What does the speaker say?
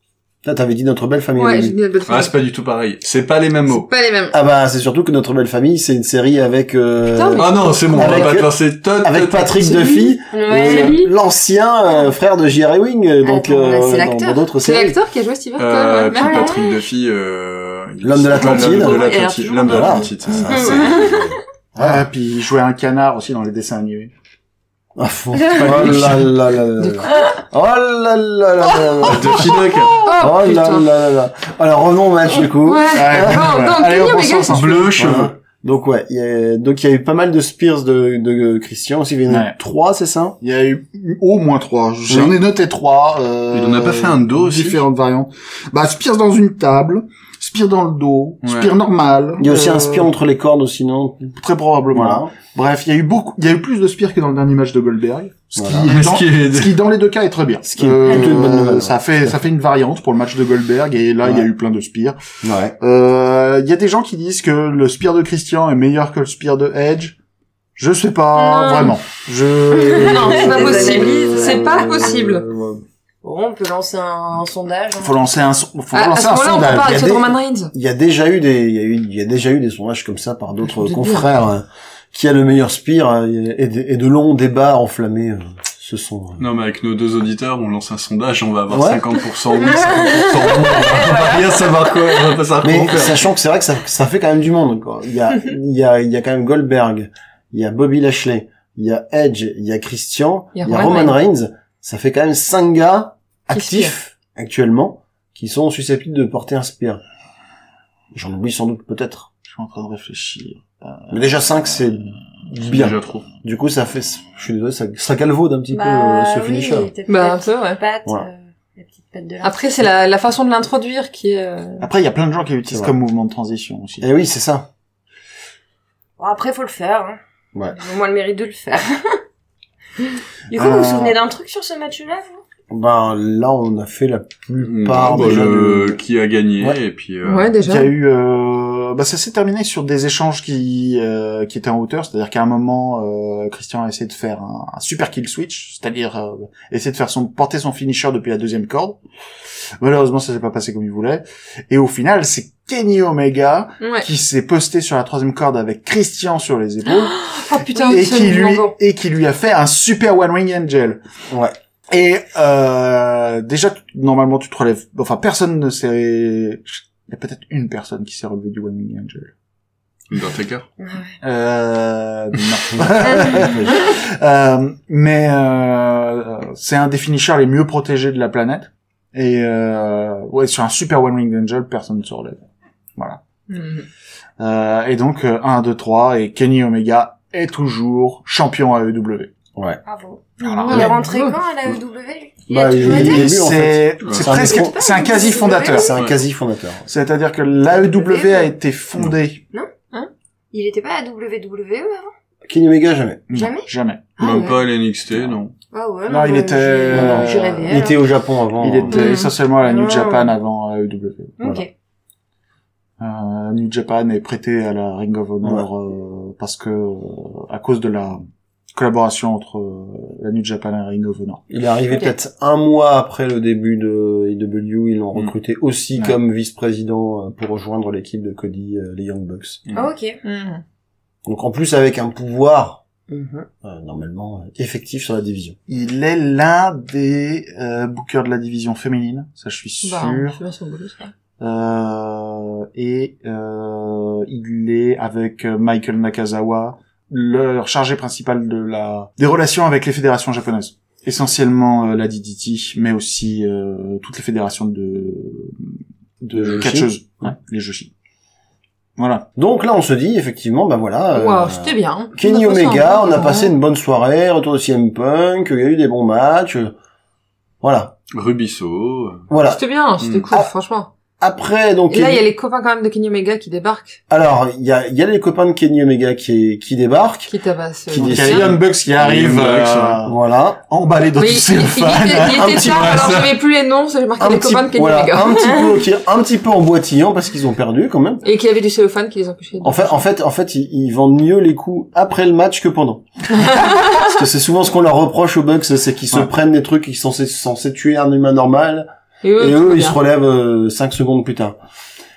Là, t'avais dit notre belle famille. au Ouais, début. j'ai dit la belle Ah, famille. c'est pas du tout pareil. C'est pas les mêmes C'est mots. pas les mêmes. Ah bah c'est surtout que notre belle famille c'est une série avec euh, Putain, mais- Ah non, c'est bon, on va Avec- pas te lancer. Tot, avec tot, tot. Patrick C'est Duffy, Ouais. euh, l'ancien euh, frère de J.R. Ewing euh, donc Attends, là, c'est euh, dans- l'acteur. dans d'autres C'est séries. l'acteur qui a joué Steve Urkel. Euh, ouais. puis Ah ouais. Patrick Duffy, euh... il- L'homme de l'Atlantide. L'homme de Ouais, elle a l'Atlantide, toujours- l'homme de Voilà. l'Atlantide, c'est euh, ça. Ouais. c'est- Ah, puis il jouait un canard aussi dans les dessins animés. Ah, fou. Oh là là là là là. Oh là là là là là. Duffy Duck. Oh Oh, là là putain. là là. Alors revenons au match du coup. Ouais. Ah, Ouais, Bon, voilà. donc, Allez, on Ah, Kenny pense Omega, ensemble. Bleu, Voilà. cheveux. Donc ouais, il y a, donc il y a eu pas mal de Spears de, de Christian aussi, il y en a Ouais. trois c'est ça Il y a eu au moins trois. J'en ai noté trois. Euh, Il en a pas fait un dos aussi Différentes variantes. Bah, Spire dans une table, Spire dans le dos, Ouais. Spire normal. Il y a aussi euh, un Spear entre les cordes aussi non Très probablement. Bref, il y a eu beaucoup, il y a eu plus de Spire que dans le dernier match de Goldberg. Ce qui, Voilà. est Ce dans, qui est- ce qui, dans les deux cas est très bien. Euh, Ce qui est plutôt une bonne nouvelle, ça ouais. fait, ça fait une variante pour le match de Goldberg et là, il y a Ouais. eu plein de Spire. Ouais. Euh, Il y a des gens qui disent que le Spire de Christian est meilleur que le Spire de Edge. Je sais pas Non. vraiment. Je Non, c'est pas je- possible. C'est Euh, pas possible. Bon, on peut lancer un, un sondage. hein. Faut lancer un, son- faut À, à Oh, lancer ce un moment-là, on sondage. compare Il y a avec ceux des- de Roman Reigns. Il y a déjà eu des, il y a eu, il y a déjà eu des sondages comme ça par d'autres Je me doute confrères hein, qui a le meilleur spire hein, et, de, et de longs débats enflammés. euh. Ce sont... Non, mais avec nos deux auditeurs, on lance un sondage, on va avoir Ouais. 50% oui, 50% non. On va bien savoir quoi, on va pas savoir quoi Mais en faire. sachant que c'est vrai que ça, ça fait quand même du monde. Quoi. Il, y a, il, y a, il y a quand même Goldberg, il y a Bobby Lashley, il y a Edge, il y a Christian, il y a, Roman Reigns. Ça fait quand même cinq gars actifs actuellement qui sont susceptibles de porter un spear. J'en oublie sans doute peut-être. Je suis en train de réfléchir. Mais déjà cinq, c'est C'est bien. Euh, déjà trop. Du coup, ça fait... Je suis désolé, ça, ça galvaude un petit Bah, peu euh, ce oui, finisher. t'as Bah, peut-être c'est vrai. la patte, Voilà. euh, la petite patte de la. Après, c'est la, la façon de l'introduire qui est... euh, Après, il y a plein de gens qui C'est l'utilisent vrai. comme mouvement de transition aussi. Eh oui, c'est ça. Bon, après, faut le faire. Hein. Ouais. Ils ont Au moins le mérite de le faire. du coup, Euh, vous vous souvenez d'un truc sur ce match-là, vous Ben là, on a fait la plupart Bah, déjà le- de- Qui a gagné, Ouais. et puis... euh, Ouais, Il déjà. y a eu, euh, bah ça s'est terminé sur des échanges qui euh, qui étaient en hauteur, c'est-à-dire qu'à un moment, euh, Christian a essayé de faire un, un super kill switch, c'est-à-dire euh, essayer de faire son porter son finisher depuis la deuxième corde. Malheureusement, ça s'est pas passé comme il voulait. Et au final, c'est Kenny Omega Ouais. qui s'est posté sur la troisième corde avec Christian sur les épaules Oh putain, et ce qui lui moment. et qui lui a fait un super One Ring Angel. Ouais. Et euh, déjà tu- normalement tu te relèves. Enfin personne ne s'est. Il y a peut-être une personne qui s'est relevée du One Ring Angel. Undertaker. Euh, non. Euh, mais euh, c'est un des finishers les mieux protégés de la planète. Et euh, ouais sur un super One Ring Angel personne ne se relève. Voilà. Mhm. Euh, et donc, 1, 2, 3, et Kenny Omega est toujours champion E AEW. Bravo. Voilà. Ouais. Ah, Il est rentré Ouais. quand à la EW Ah, Bah, a toujours il- été il- lui, en C'est fait. c'est C'est un presque... micro- C'est un quasi-fondateur. C'est un Ouais. quasi-fondateur. C'est-à-dire que l'AEW a été fondée... Il était pas à WWE avant Kenny Omega, jamais. Jamais Jamais. Ah Même ouais. pas à l'NXT, non. Ah ouais. Non, il j'ai- était- Euh, J'ai rêvé. il alors. était au Japon avant. Il était Mhm. essentiellement à la New Ah. Japan avant AEW. Voilà. Ok. Euh, New Japan est prêté à la Ring of Honor euh, parce que... euh, à cause de la collaboration entre euh, la New Japan et la Ring of Honor. Il est arrivé Ok. peut-être un mois après le début de IW. Ils l'ont Mm. recruté aussi Ouais. comme vice-président euh, pour rejoindre l'équipe de Cody, euh, les Young Bucks. Mm. Ah, ok. Mhm. Donc en plus avec un pouvoir euh, normalement euh, effectif sur la division. Il est l'un des euh, bookers de la division féminine, ça je suis sûr. Bah, on fait bien son boulot, ça. Euh, et euh, il est avec euh, Michael Nakazawa leur chargé principal de la des relations avec les fédérations japonaises essentiellement euh, la DDT mais aussi euh, toutes les fédérations de de Joshi. catcheuses Ouais, les Joshi voilà Donc là on se dit effectivement bah voilà. euh, Waouh, c'était bien. hein. Kenny On a passé un Omega, bon on a moment. passé une bonne soirée, retour de CM Punk, il y a eu des bons matchs. euh, Voilà, Rubisso. voilà. C'était bien, c'était Mm. cool, Ah. franchement. Après donc Et là, il Kenny- y a les copains quand même de Kenny Omega qui débarquent, alors il y a, il y a les copains de Kenny Omega qui qui débarquent. qui tabassent. euh, Qui le donc il y a décide. chien. Ian Bucks qui arrive Bucks, euh, Voilà. emballé dans Oui, tous il, ses il fans était, il un était petit tard, peu, alors ça. j'avais plus les noms, j'ai marqué les copains de Kenny voilà, Omega. un petit peu, ok, un petit peu en boitillon parce qu'ils ont perdu quand même. Et qu'il y avait du cellophane qui les empêchait. de- En fait, en fait, en fait, ils, ils vendent mieux les coups après le match que pendant. parce que c'est souvent ce qu'on leur reproche aux Bucks, c'est qu'ils se Ouais. prennent des trucs qui sont censés, censés tuer un humain normal Et eux, et tout eux va ils bien. se relèvent euh, cinq secondes plus tard.